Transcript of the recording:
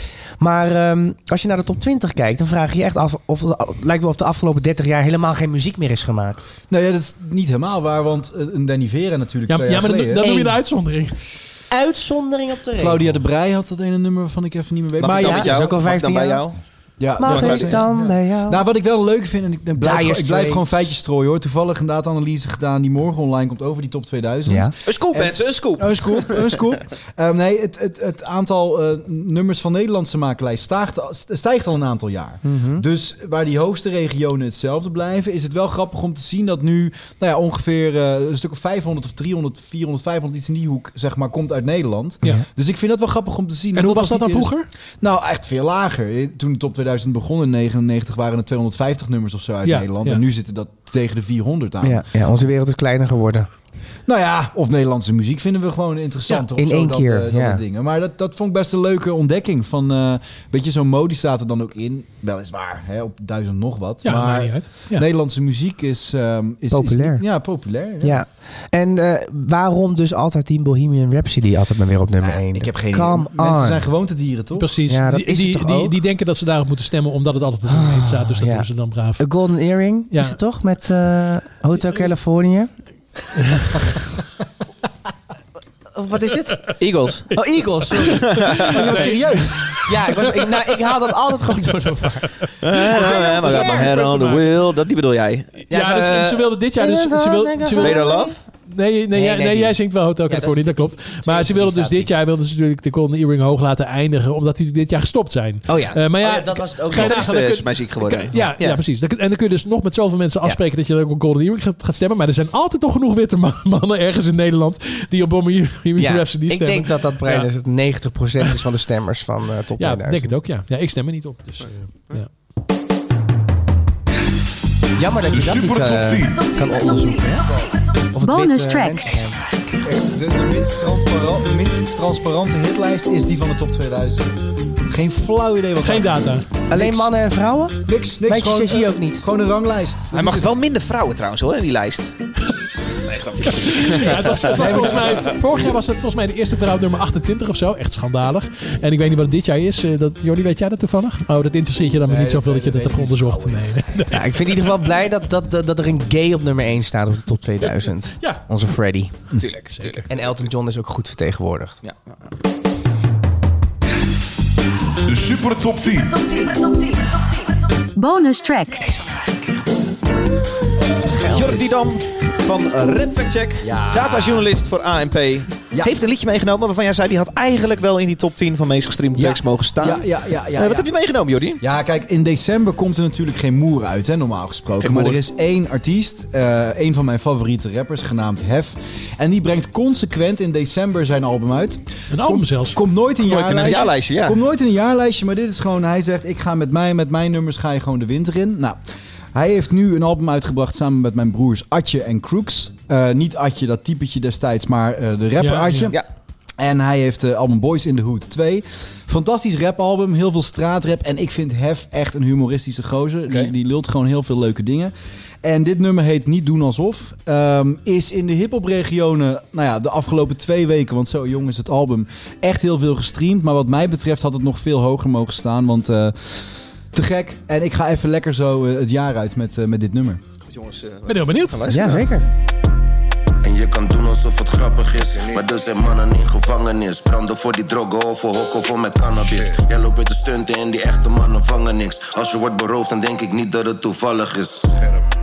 Maar ehm, als je naar de top 20 kijkt, dan vraag je je echt af of het lijkt wel of de afgelopen 30 jaar helemaal geen muziek meer is gemaakt. Nou ja, dat is niet helemaal waar, want eh, een Danny Vera natuurlijk Ja, twee ja jaar maar dan, geleden. dan noem je de Eén. uitzondering. Uitzondering op de regel. Claudia de Brij had dat ene nummer waarvan ik even niet meer weet. Mag ik Maar dan ja, met jou? is ook al Mag ik dan 15 bij jaar. jou? ja, Mag dat- ik dan ja. bij jou? Nou, wat ik wel leuk vind, en ik ik blijf, Dire gewoon- ik blijf gewoon Straits. feitjes strooien hoor. Toevallig inderdaad analyse gedaan die morgen online komt over die top 2000. ja. Een scoop En- Oh, mensen, een scoop. Een scoop, een scoop. Eh, nee, het, het, het aantal eh, nummers van Nederlandse makelij staagt, al- st- stijgt al een aantal jaar. Mhm. Dus waar die hoogste regionen hetzelfde blijven, is het wel grappig om te zien dat nu nou ja, ongeveer eh, een stuk of 500 of 300, 400, 500, iets in die hoek, zeg maar, komt uit Nederland. Ja. Dus ik vind dat wel grappig om te zien. En hoe was dat niet dan eerst- vroeger? nou, echt veel lager. Eh, Toen de top 2000 begon in 99 waren er 250 nummers of zo uit Ja, Nederland. ja. En nu zitten dat tegen de 400 aan. Ja, ja, onze wereld is kleiner geworden. Nou ja, of Nederlandse muziek vinden we gewoon interessanter. Ja, of in zo, één dat, keer, eh, dat ja. soort dingen. Maar dat, dat vond ik best een leuke ontdekking. Van, eh, weet je, zo'n modi staat er dan ook in. Weliswaar, hè, op duizend nog wat. Ja, maar maakt niet uit. Ja. Nederlandse muziek is... ehm, is- is Populair. ja, populair. ja. Ja. En eh, waarom dus altijd die Bohemian Rhapsody altijd maar weer op nummer 1? Ik heb geen Come idee. Mensen on. zijn gewoontedieren, toch? Precies. Oh. Ja, dat die, is het die, toch die, ook? Ah, die denken dat ze daarop moeten stemmen omdat het altijd op nummer 1 staat. Dus dat ja. doen ze dan braaf. A Golden Earring Ja. is het toch? Met eh, Hotel California. Wat is het? Eagles. Oh, Eagles. sorry. Ja, serieus. Ja, ik, was, ik, nou, ik haal dat altijd gewoon door zo'n vaart. Eh, I got my head on the wheel. Dat die bedoel jij. Ja, dus, eh, ze wilde dit jaar dus... Ze wil, ze wil, Radar Love? nee, nee, jij- nee, nee, die. jij zingt wel Hotel California, dat klopt. Maar ze wilden dus dit jaar wilden ze natuurlijk de Golden Earring hoog laten eindigen, omdat die dit jaar gestopt zijn. Oh ja. Eh, maar ja, Oh dat was het ook. Gert- nog. Gitarist dan eh, kun- is mij ziek geworden. Ja, ja. precies. Dan- En dan kun je dus nog met zoveel mensen afspreken dat je dan ook op Golden Earring gaat- gaat stemmen. Maar er zijn altijd nog genoeg witte man- mannen ergens in Nederland die op Bomme Earring Ja, Rhapsody ik stemmen. denk dat dat Ja. bijna het 90% is van de stemmers van eh top ja, 2000. ik denk het ook, ja. Ja, ik stem er niet op. Dus, eh, ja. Jammer dat je dat niet eh, kan onderzoeken. hè? Of het Bonus wit, eh, track. mensen zijn. Echt, de, de minst, transparan- de minst transparante hitlijst is die van de top 2000. Geen flauw idee wat Geen daar- data. Alleen mannen en vrouwen? Niks, niks. Meisjes gewoon, is hier eh, ook niet. Gewoon een ranglijst. Hij mag wel minder vrouwen trouwens hoor, in die lijst. Ja, het was, het was volgens mij, vorig jaar was het volgens mij de eerste vrouw op nummer 28 of zo. Echt schandalig. En ik weet niet wat het dit jaar is. Eh, Dat, Jordi, weet jij dat toevallig? Oh, dat interesseert je dan weer niet zoveel dat je dat hebt onderzocht. Nee, nee. Ja, ik vind in ieder geval blij dat, dat, dat, dat er een gay op nummer 1 staat op de top 2000. Ja. Onze Freddy. Tuurlijk, tuurlijk. En Elton John is ook goed vertegenwoordigd. Ja. ja. De super top 10. Bonus track. Jordi Dam van Rap Fact Check, datajournalist voor ANP, heeft een liedje meegenomen waarvan jij zei die had eigenlijk wel in die top 10 van meest gestreamde Ja. tracks mogen staan. Ja, ja, ja, ja, Eh, wat ja. heb je meegenomen, Jordi? Ja, kijk, in december komt er natuurlijk geen moer uit, hè, normaal gesproken. Geen Maar moer. er is één artiest, eh een van mijn favoriete rappers, genaamd Hef. En die brengt consequent in december zijn album uit. Een album Komt- zelfs. Komt nooit in een Nooit in een jaarlijstje. jaarlijstje, ja. Komt nooit in een jaarlijstje, maar dit is gewoon... Hij zegt, ik ga met mij, met mijn nummers ga je gewoon de winter in. Nou, hij heeft nu een album uitgebracht samen met mijn broers Atje en Crooks. Eh, niet Atje, dat typetje destijds, maar eh, de rapper Ja, Atje. ja. Ja. En hij heeft de album Boys in the Hood 2. Fantastisch rapalbum, heel veel straatrap. En ik vind Hef echt een humoristische gozer. Die, die lult gewoon heel veel leuke dingen. En dit nummer heet Niet Doen Alsof. Ehm, is in de hiphopregionen, nou ja, de afgelopen twee weken, want zo jong is het album, echt heel veel gestreamd. Maar wat mij betreft had het nog veel hoger mogen staan, want eh, te gek. En ik ga even lekker zo eh, het jaar uit met, eh, met dit nummer. Jongens, eh, Ik ben heel benieuwd. Ja, zeker. En je kan doen alsof het grappig is. Maar er zijn mannen in gevangenis. Branden voor die drogen of voor hokken vol met cannabis. Jij loopt weer te stunten en die echte mannen vangen niks. Als je wordt beroofd, dan denk ik niet dat het toevallig is.